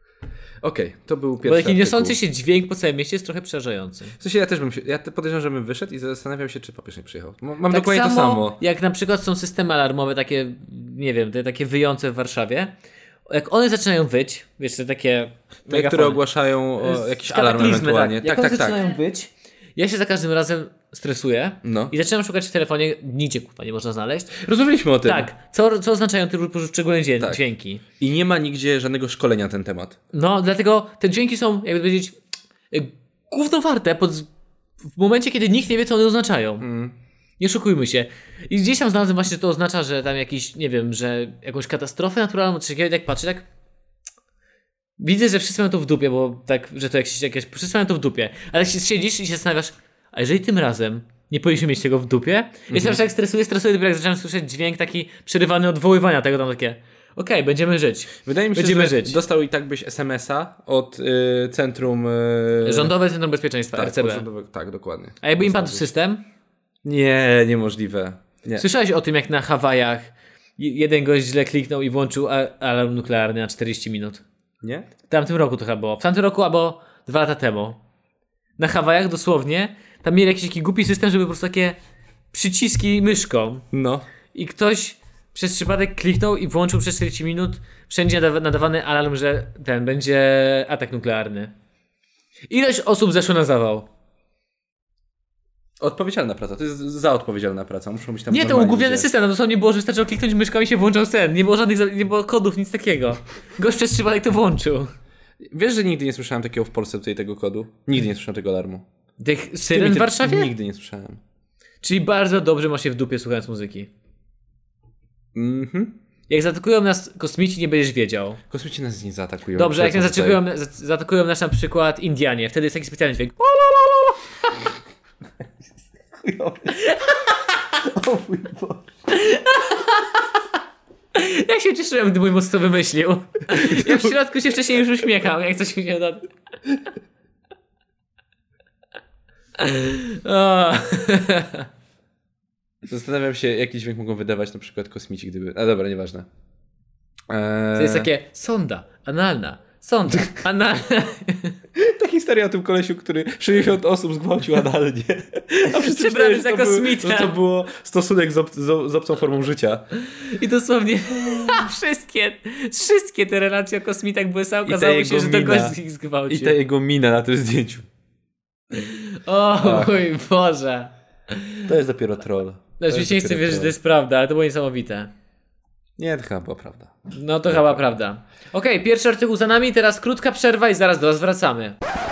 Okej, to był Bo pierwszy taki niosący artykuł. się dźwięk po całym mieście jest troszkę przerażający. W sensie ja też bym się, ja te- podejrzewam, że bym wyszedł i zastanawiał się, czy papież nie przyjechał. M- Mam Tak No, dokładnie samo, to samo. jak na przykład są systemy alarmowe, takie, nie wiem, te takie wyjące w Warszawie. Jak one zaczynają wyć, wiesz, te takie Te, No które megafony. ogłaszają o, jakiś alarm Kataklizmy, ewentualnie. Jak Tak, tak, one tak. zaczynają być, ja się za każdym razem stresuję No. i zaczynam szukać w telefonie, nigdzie kurwa nie można znaleźć. Rozmawialiśmy o tym. Tak, co, co oznaczają te poszczególne dźwię- Tak. dźwięki. I nie ma nigdzie żadnego szkolenia na ten temat. No, dlatego te dźwięki są, jakby powiedzieć, e, gówno warte pod, w momencie, kiedy nikt nie wie, co one oznaczają. Nie oszukujmy się. I gdzieś tam znalazłem właśnie, że to oznacza, że tam jakiś, nie wiem, że jakąś katastrofę naturalną, czy jakiegoś, jak patrzę, tak widzę, że wszyscy mają to w dupie, bo tak, że to jakieś, jakieś wszyscy mają to w dupie. Ale się siedzisz i się zastanawiasz, a jeżeli tym razem nie powinniśmy mieć tego w dupie? Ja się zawsze jak stresuję, stresuję, dopiero jak zacząłem słyszeć dźwięk taki przerywany odwoływania tego, tam takie, okej, będziemy żyć. Wydaje mi się, Będziemy że żyć. dostał i tak byś SMS-a od y, centrum... Y, Rządowe Centrum Bezpieczeństwa, tak, RCB. od rządowego- tak, dokładnie. A jakby im padł system? Nie, niemożliwe. Nie. Słyszałeś o tym, jak na Hawajach j- jeden gość źle kliknął i włączył a- alarm nuklearny na 40 minut? nie? W tamtym roku to chyba było. W tamtym roku albo dwa lata temu. Na Hawajach dosłownie, tam mieli jakiś taki głupi system, żeby po prostu takie przyciski myszką. No. I ktoś przez przypadek kliknął i włączył przez 40 minut wszędzie nadawa- nadawany alarm, że ten będzie atak nuklearny. Ileś osób zeszło na zawał? Odpowiedzialna praca, to jest za odpowiedzialna praca. Muszą być tam Nie, to normalni ugubiony ludzie. system. No to nie było, że wystarczyło kliknąć myszką i się włączał sen. Nie było żadnych, za- nie było kodów, nic takiego. Gość przez przypadek to włączył. Wiesz, że nigdy nie słyszałem takiego w Polsce tutaj tego kodu? Nigdy nie słyszałem tego alarmu. Tych syren w Nigdy- Warszawie? Nigdy nie słyszałem. Czyli bardzo dobrze ma się w dupie słuchając muzyki. Mhm. Jak zaatakują nas kosmici, nie będziesz wiedział. Kosmici nas nie zaatakują. Dobrze, jak Przez nas to zaatakują, za- zaatakują nas na przykład Indianie, wtedy jest taki specjalny dźwięk. Jak się cieszyłem, gdy mój mózg to wymyślił. Ja w środku się wcześniej już uśmiechał, jak coś mi się da. O, Zastanawiam się, jaki dźwięk mogą wydawać na przykład kosmici, gdyby... A dobra, nieważne. Eee... to jest takie sonda, analna, sonda, analna. Ta historia o tym kolesiu, który 60 osób zgwałcił analnie. A wszyscy Przebrany myśleli, że za to był- kosmita. że to było stosunek z, ob, z, ob- z obcą formą życia. I dosłownie wszystkie, wszystkie te relacje o kosmitach były same. I ta Okazało się, jego że to mina. gość ich zgwałcił. I ta jego mina na tym zdjęciu. O mój Boże. To jest dopiero troll. To jest Oczywiście nie chcę dopiero wierzyć, No, że troll. to jest prawda, ale to było niesamowite. Nie, to chyba była prawda. No to chyba prawda. Okej, pierwszy artykuł za nami, teraz krótka przerwa i zaraz do Was wracamy.